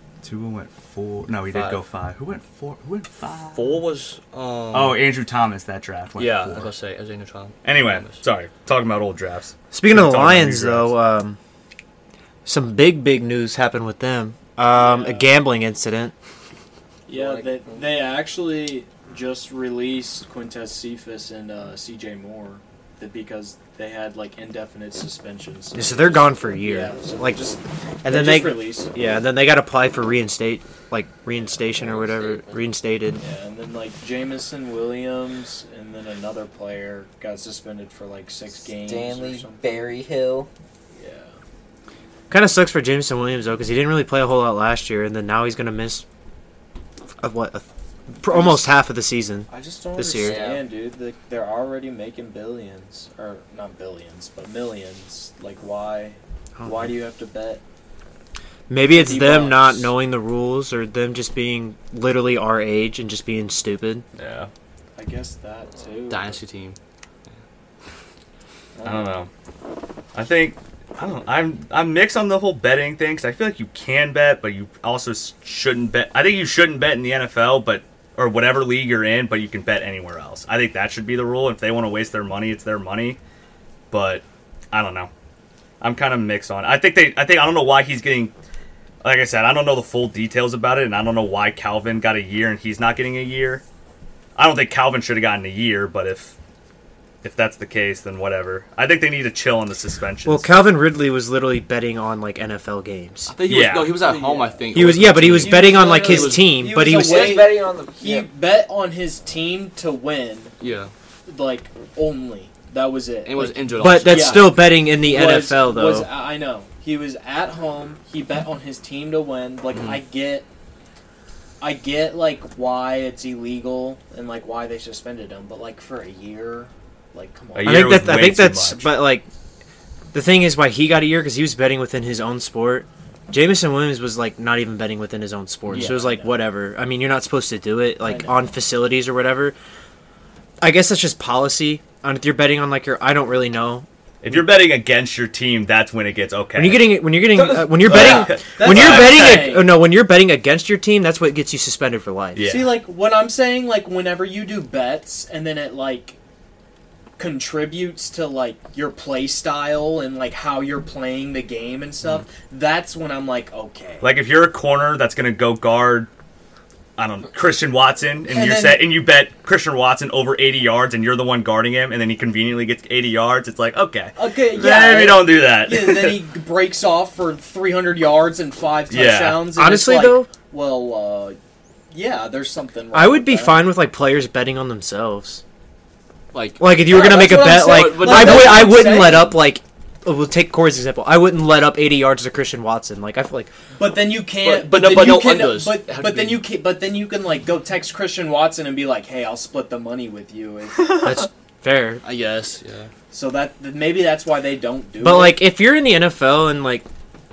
Tua went four. No, he Five. did go five. Who went four? Who went five? Four was um. Oh Oh, Andrew Thomas that draft. Went yeah. I four. was gonna say as a Tom. Anyway, sorry. Talking about old drafts. Speaking of It's the all Lions, new though, um, some big big news happened with them. Um, A Yeah. gambling incident. Yeah, Like- they, they actually just released Quintez Cephas and uh, CJ Moore that because they had like indefinite suspensions. Yeah, So they're gone for a year. Yeah, so like, just, and then they, just released. yeah, and then they got to apply for reinstate, like reinstation or whatever, reinstated. Yeah, and then like Jamison Williams and then another player got suspended for like six games. or Stanley something. Barry Hill. Yeah. Kind of sucks for Jameson Williams though, because he didn't really play a whole lot last year, and then now he's gonna miss, uh, what, a, pr- almost half of the season. I just don't This year. understand, dude. They- They're already making billions, or not billions, but millions. Like, why? Oh, Why do you have to bet? Maybe it's them not D-backs. knowing the rules, or them just being literally our age and just being stupid. Yeah. I guess that too. Dynasty team. I don't know. I think I don't. I'm I'm mixed on the whole betting thing because I feel like you can bet, but you also s- shouldn't bet. I think you shouldn't bet in the NFL, but or whatever league you're in, but you can bet anywhere else. I think that should be the rule. If they want to waste their money, it's their money. But I don't know. I'm kind of mixed on. I think they. I think I don't know why he's getting Like I said, I don't know the full details about it, and I don't know why Calvin got a year and he's not getting a year. I don't think Calvin should have gotten a year, but if if that's the case, then whatever. I think they need to chill on the suspensions. Well, Calvin Ridley was literally betting on like NFL games. I think he Yeah. was, no, he was at Yeah. home. I think He was yeah, but he was He betting was, on like uh, his he was- team, but he was away. just betting on the. He yeah. bet on his team to win, yeah, like only. That was it. and he was Like, injured. but also. that's Yeah. still betting in the was- NFL though. was- I I know he was at home. He bet on his team to win. Like Mm-hmm. I get, I get like why it's illegal and like why they suspended him, but like for a year, like come A on. I year think was that I way think too that's much. but like the thing is why he got a year because he was betting within his own sport. Jamison Williams was like not even betting within his own sport, so Yeah, it was I like know. whatever. I mean, you're not supposed to do it like know. on facilities or whatever. I guess that's just policy. And if you're betting on like your, I don't really know. if you're betting against your team, that's when it gets okay. When you're getting, when you're getting, uh, when you're Yeah. betting, That's when you're what I'm betting, saying. a, oh, no, when you're betting against your team, that's what gets you suspended for life. Yeah. See, like what I'm saying, like whenever you do bets and then it like contributes to like your play style and like how you're playing the game and stuff. That's when I'm like, okay. Like if you're a corner that's gonna go guard, I don't know, Christian Watson, and, And you're then- set, and you bet Christian Watson over 80 yards, and you're the one guarding him, and then he conveniently gets 80 yards. It's like okay, okay, Oh, yeah. maybe don't do that. yeah, then he breaks off for 300 yards and five Yeah. touchdowns. and it's Honestly, like, though, well, uh, yeah, there's something. Wrong I would with be that. fine with like players betting on themselves. like Like if you were Yeah, gonna make that's a what bet, I'm saying. like, But I that's would, what I I'm wouldn't saying. let up like. uh, We'll take Corey's example. I wouldn't let up 80 yards to Christian Watson. Like I feel like But then you can't. But, But- but no- then but you no can, unders. It had But, to but then be- you can. But then you can like go text Christian Watson and be like, "Hey, I'll split the money with you." And that's fair. I guess yeah. so that maybe that's why they don't do. it. But like if you're in the NFL and like